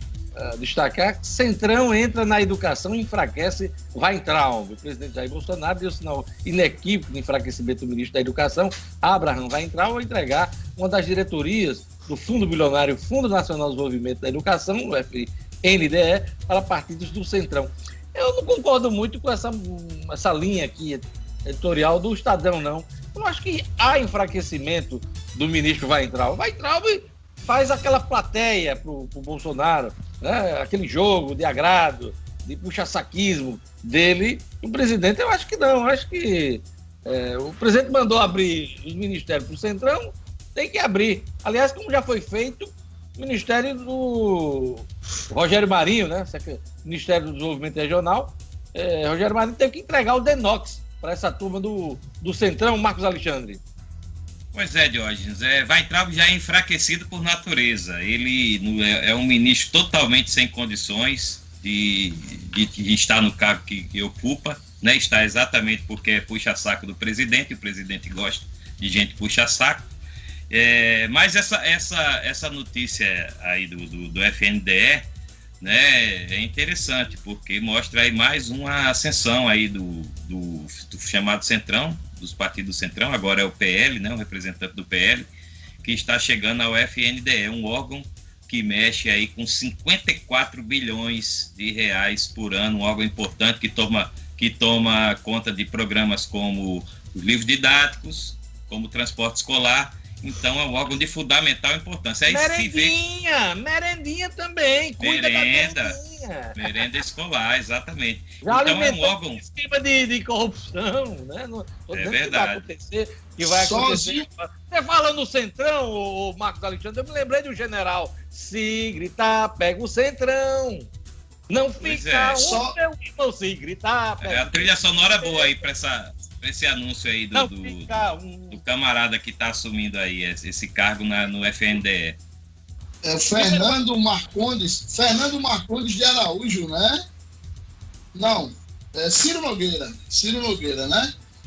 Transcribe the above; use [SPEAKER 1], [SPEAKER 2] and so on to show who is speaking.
[SPEAKER 1] uh, destacar, Centrão entra na educação e enfraquece Weintraub. O presidente Jair Bolsonaro deu sinal inequívoco de enfraquecimento do ministro da Educação, Abraham Weintraub, ao entregar uma das diretorias do Fundo Bilionário Fundo Nacional de Desenvolvimento da Educação, o FNDE, para partidos do Centrão. Eu não concordo muito com essa, essa linha aqui editorial do Estadão, não. Eu acho que há enfraquecimento do ministro vai entrar. Vai entrar e faz aquela plateia pro, pro Bolsonaro, né? aquele jogo de agrado, de puxa-saquismo dele. O presidente, eu acho que não. Eu acho que é, o presidente mandou abrir os ministérios para o Centrão, tem que abrir. Aliás, como já foi feito, o Ministério do Rogério Marinho, né? Ministério do Desenvolvimento Regional, é, Rogério Marinho teve que entregar o Denox para essa turma do, do Centrão, Marcos Alexandre.
[SPEAKER 2] Pois é, Diógenes. É, Weintraub já enfraquecido por natureza. Ele é, é um ministro totalmente sem condições de, de, de estar no cargo que, que, ocupa. Né? Está exatamente porque é puxa-saco do presidente. O presidente gosta de gente puxa-saco. É, mas essa, essa, essa notícia aí do, do, do FNDE né, é interessante, porque mostra aí mais uma ascensão aí do, do, do chamado Centrão, dos partidos Centrão, agora é o PL, né, o representante do PL, que está chegando ao FNDE, um órgão que mexe aí com 54 bilhões de reais por ano, um órgão importante que toma, que toma conta de programas como os livros didáticos, como transporte escolar então é um órgão de fundamental importância. Aí
[SPEAKER 1] merendinha, vê... merendinha também. Cuida
[SPEAKER 2] merenda, da merendinha. merenda escolar, exatamente. Já então é um órgão.
[SPEAKER 1] Esquema de, de corrupção, né? Não,
[SPEAKER 2] é verdade. Que vai
[SPEAKER 1] acontecer. Que vai acontecer. Você fala no Centrão, o Marcos Alexandre, eu me lembrei do general. Se gritar, pega o Centrão. Não fica é. um Só... meu irmão se gritar.
[SPEAKER 2] Pega é, a trilha sonora boa aí para essa esse anúncio aí do, do, um... camarada que está assumindo aí esse cargo na, no FNDE.
[SPEAKER 3] É Fernando Marcondes, Fernando Marcondes de Araújo, né? Não, é Ciro Nogueira, Ciro Nogueira, né?